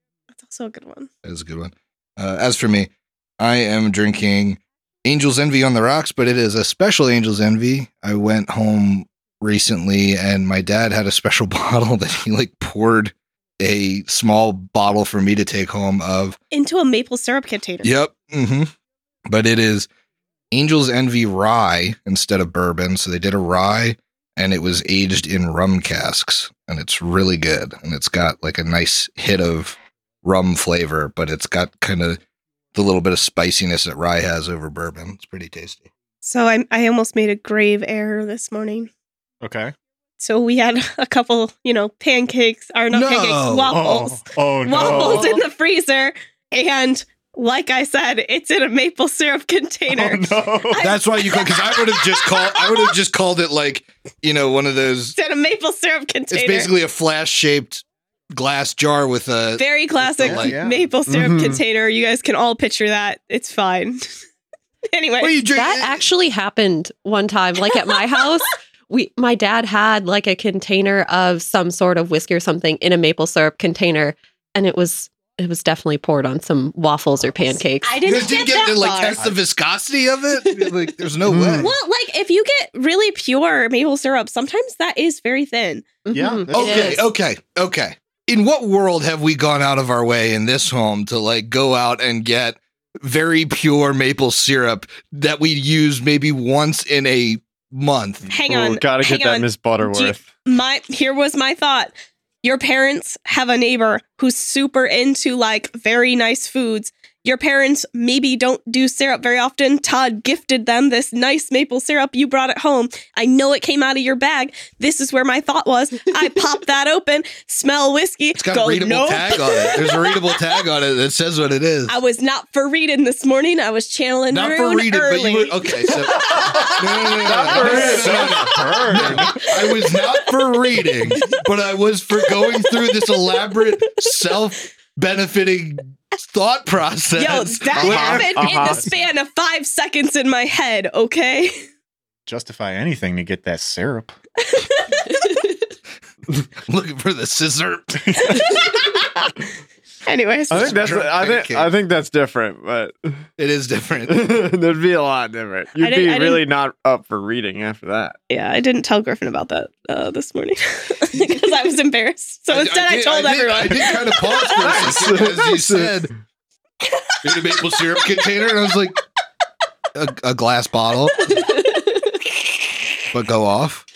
That's also a good one. That is a good one. Uh, as for me, I am drinking Angel's Envy on the rocks, but it is a special Angel's Envy. I went home recently and my dad had a special bottle that he like poured a small bottle for me to take home of. Into a maple syrup container. Yep. hmm But it is Angel's Envy rye instead of bourbon. So they did a rye and it was aged in rum casks and it's really good. And it's got like a nice hit of rum flavor, but it's got kind of the little bit of spiciness that rye has over bourbon. It's pretty tasty. So I, I almost made a grave error this morning. Okay. So we had a couple, you know, pancakes, or not No. pancakes, waffles. Oh, oh no. Waffles in the freezer. And like I said, it's in a maple syrup container. Oh, no. That's why you call because I would have just called I would have just called it like, you know, one of those It's in a maple syrup container. it's basically a flash shaped glass jar with a very classic like- Yeah. maple syrup Mhm. container. You guys can all picture that. It's fine. anyway, what are you drinking? That actually happened one time, like at my house. We, my dad had like a container of some sort of whiskey or something in a maple syrup container, and it was it was definitely poured on some waffles or pancakes. I You didn't guys get, didn't get that to like far. test the viscosity of it. Like, there's no way. Mm. well, like if you get really pure maple syrup, sometimes that is very thin. Yeah, Mhm. that's- Okay, okay, okay. In what world have we gone out of our way in this home to like go out and get very pure maple syrup that we use maybe once in a month? Hang Ooh, on, Oh, gotta hang get that on. Miss Butterworth. my here was my thought. Your parents have a neighbor who's super into like very nice foods. Your parents maybe don't do syrup very often. Todd gifted them this nice maple syrup. You brought it home. I know it came out of your bag. This is where my thought was. I pop that open, smell whiskey, It's got go a readable nope. tag on it. There's a readable tag on it that says what it is. I was not for reading this morning. I was channeling Not Rune for reading, early. but you would. Okay, so. No, no, no, no, no, Not for no, reading. no, no. I was not for reading, but I was for going through this elaborate self benefiting thought process. Yo, that where- happened in uh-huh. the span of five seconds in my head. Okay. Justify anything to get that syrup. Looking for the scissor. Anyways, I think that's Drunk I think pancake. I think that's different, but It is different. that'd be a lot different. You'd didn't- be I really not up for reading after that. yeah, I didn't tell Griffin about that uh, this morning because I was embarrassed. So instead, I, did- told did- everyone. I did kind of pause for a second as you said in a maple syrup container, and I was like, a, a glass bottle. But go off.